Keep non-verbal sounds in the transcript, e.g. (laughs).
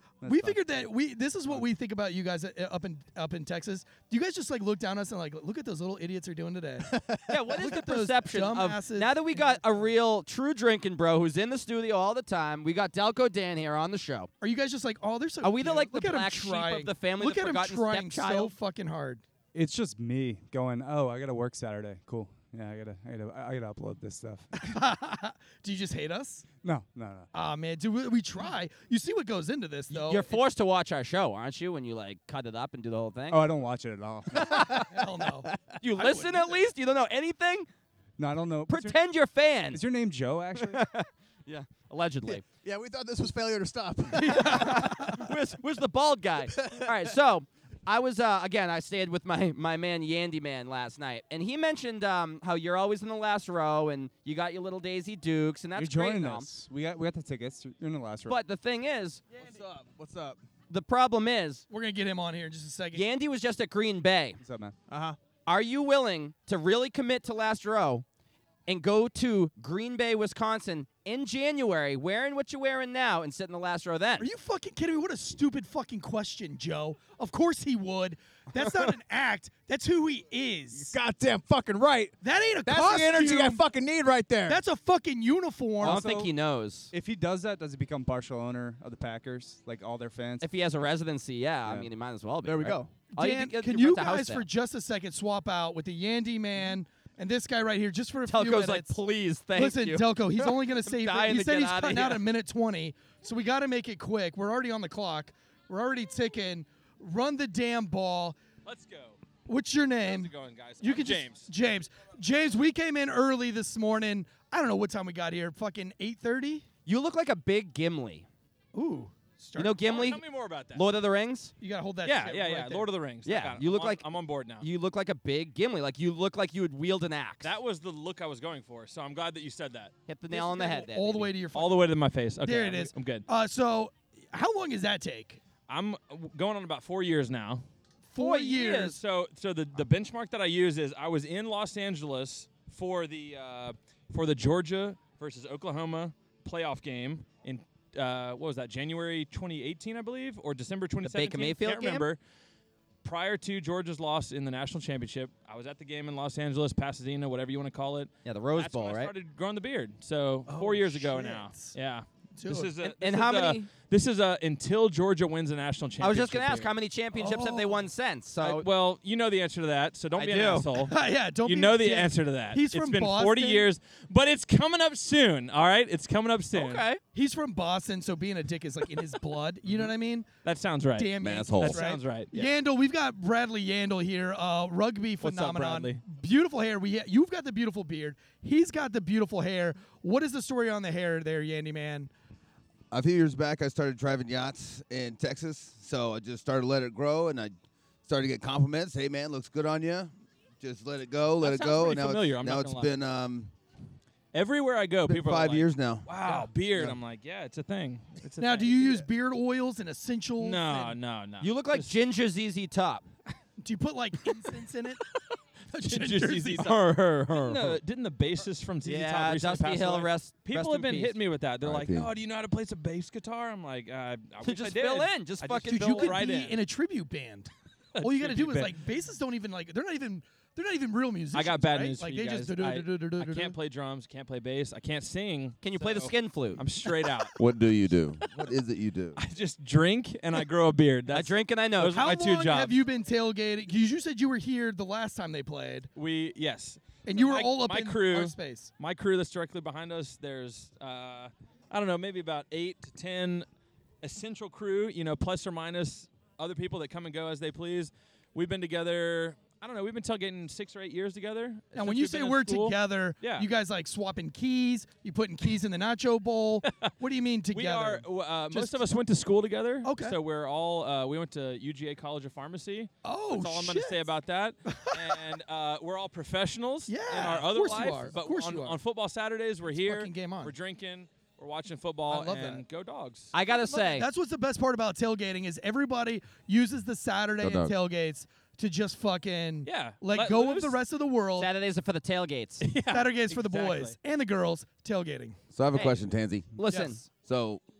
That's we fine. figured that we this is what we think about you guys uh, up in up in Texas. Do you guys just like look down on us and like look at those little idiots are doing (laughs) today? yeah. What is look the at those perception dumb of asses now that we in- got a real true drinking bro who's in the studio all the time? We got Delco Dan here on the show. are you guys just like oh they're so Are we the, cute. like, the look at 'em black sheep of trying. the family, Look the at 'em forgotten trying stepchild? so fucking hard. It's just me going. Oh, I gotta work Saturday. Cool. Yeah, I gotta, I gotta, I gotta upload this stuff. (laughs) Do you just hate us? no, no, no. Ah man, dude, we, we try. You see what goes into this though. You're It's- forced to watch our show, aren't you? When you like cut it up and do the whole thing. Oh, I don't watch it at all. hell no. you I listen wouldn't at either. least. You don't know anything. no, I don't know. What's your- Pretend you're fans. Is your name Joe? Actually, (laughs) yeah, allegedly. Yeah, we thought this was failure to stop. where's, where's the bald guy? All right, so I was uh, again. I stayed with my my man Yandy Man last night, and he mentioned um, how you're always in the last row, and you got your little Daisy Dukes, and that's you're joining great. and all. us. We got, we got the tickets. You're in the last row. But the thing is, What's up? What's up? the problem is, We're gonna get him on here in just a second. Yandy was just at Green Bay. what's up, man? Uh Uh-huh. huh. Are you willing to really commit to last row and go to Green Bay, Wisconsin in January, wearing what you're wearing now, and sit in the last row then? Are you fucking kidding me? What a stupid fucking question, Joe. Of course he would. That's not (laughs) an act. That's who he is. Goddamn fucking right. That ain't a That's costume. the energy I fucking need right there. That's a fucking uniform. I don't Also- think he knows. If he does that, does he become partial owner of the Packers? Like all their fans? If he has a residency, yeah, I Yeah. mean, he might as well be. there we right? go. All you Dan, do- you can rent you the house guys there. for just a second swap out with the Yandy man and this guy right here just for a few Telco's minutes? like, please, thank Listen, you. Delco, (laughs) he's only going I'm to save. dying He to said get he's outta cutting out here. a minute twenty, so we got to make it quick. We're already on the clock. We're already ticking. Run the damn ball. Let's go. What's your name? How's it going, guys? You I'm could just- James. James. James, we came in early this morning. I don't know what time we got here. Fucking eight thirty. you look like a big Gimli. Ooh. start. know (laughs) Gimli? Tell me more about that. Lord of the Rings. you gotta hold that. yeah, shit yeah, right yeah. there. Lord of the Rings. I Yeah, got it. you I'm look on- like- I'm on board now. You look like a big Gimli. Like you look like you would wield an axe. that was the look I was going for, so I'm glad that you said that. hit the nail on the Gotta head. go There, all the baby. way to your. All the way to my face. Okay, There it I'm, is. I'm good. Uh, so, how long does that take? I'm uh, w- going on about four years now. Four years. So, so the, the benchmark that I use is I was in Los Angeles for the uh, for the Georgia versus Oklahoma playoff game in uh, what was that January 2018, I believe, or December 2017. Mayfield Can't game? remember. Prior to Georgia's loss in the national championship, I was at the game in Los Angeles, Pasadena, whatever you want to call it. Yeah, the Rose That's Bowl, when I right? started growing the beard. So four Oh, years ago shit. now. Yeah. This Dude. is a, And- this and is how a- many- This is a until Georgia wins a national championship. I was just gonna ask year. how many championships have they Oh. won since? So I- well, you know the answer to that, so don't I be an do. (laughs) asshole. yeah, don't. you be know a the dick. answer to that. He's It's from been 40 Boston. years, but it's coming up soon, all right? It's coming up soon. okay. He's from Boston, so being a dick is like (laughs) in his blood. You know what I mean? That sounds right. Damn Man, Yankees, asshole. right? That sounds right, yeah. Yandel, we've got Bradley Yandel here, uh, rugby What's up, phenomenon. Bradley? beautiful hair. We ha- you've got the beautiful beard. He's got the beautiful hair. What is the story on the hair there, Yandy man? A few years back, I started driving yachts in Texas, so I just started to let it grow, and I started to get compliments. Hey, man, looks good on you. Just let it go, let That it sounds go. pretty and now familiar, it's, I'm now not it's gonna lie. been um, Everywhere I go, been people are five like, years now. Wow, beard. Yeah. I'm like, yeah, it's a thing. It's a (laughs) Now, thing. do you use beard oils and essentials? No, and- no, no. You look like Just Ginger ZZ Top. (laughs) Do you put like incense in it? (laughs) Ginger ZZ Top. (laughs) Her, her, her. Didn't the, didn't the bassist from ZZ Yeah, Top recently Dusty pass Hill, away? rest- People rest have in been peace. hitting me with that. They're like, R.I.P. "Oh, do you know how to play some bass guitar?" I'm like, uh, "I, I wish I (laughs) just did." fill in, just I fucking Dude, fill you could right be in. in a (laughs) tribute band. All you got to do is tribute like bassists don't even like they're not even they're not even real musicians. I got bad right? news like, for you they guys. Just I, I (laughs) can't play drums, can't play bass, I can't sing. Can you play the so skin flute? I'm straight out. What do you (laughs) do? what is it you do? I just drink and I grow a beard. I That's, drink and I know. those are How my long two jobs. have you been tailgating? 'Cause you said you were here the last time they played, We yes. and So you were my- all up my in crew. our space. My crew that's directly behind us. There's uh, I don't know, maybe about eight to ten essential crew. You know, plus or minus other people that come and go as they please. We've been together. I don't know. We've been tailgating six or eight years together. Now, since when you we've been say in we're school. together, Yeah. you guys like swapping keys. You putting keys in the (laughs) nacho bowl. what do you mean we together? are. Uh, most Just- of us went to school together. Okay. So we're all. Uh, we went to UGA College of Pharmacy. oh, That's all I'm shit. going to say about (laughs) that. and uh, we're all professionals in Yeah, our of other course you life. are. Of But course on, you are. on football Saturdays, we're here. fucking game on. We're drinking. We're watching football. I love and that. go dogs. I gotta Love it. say, That's what's the best part about tailgating is everybody uses the Saturday Go and tailgates to just fucking Yeah. let, Let go loose. of the rest of the world. Saturdays are for (laughs) the tailgates. Saturdays for the exactly. boys and the girls tailgating. So I have a Hey. question, Tansy. Listen, Yes. So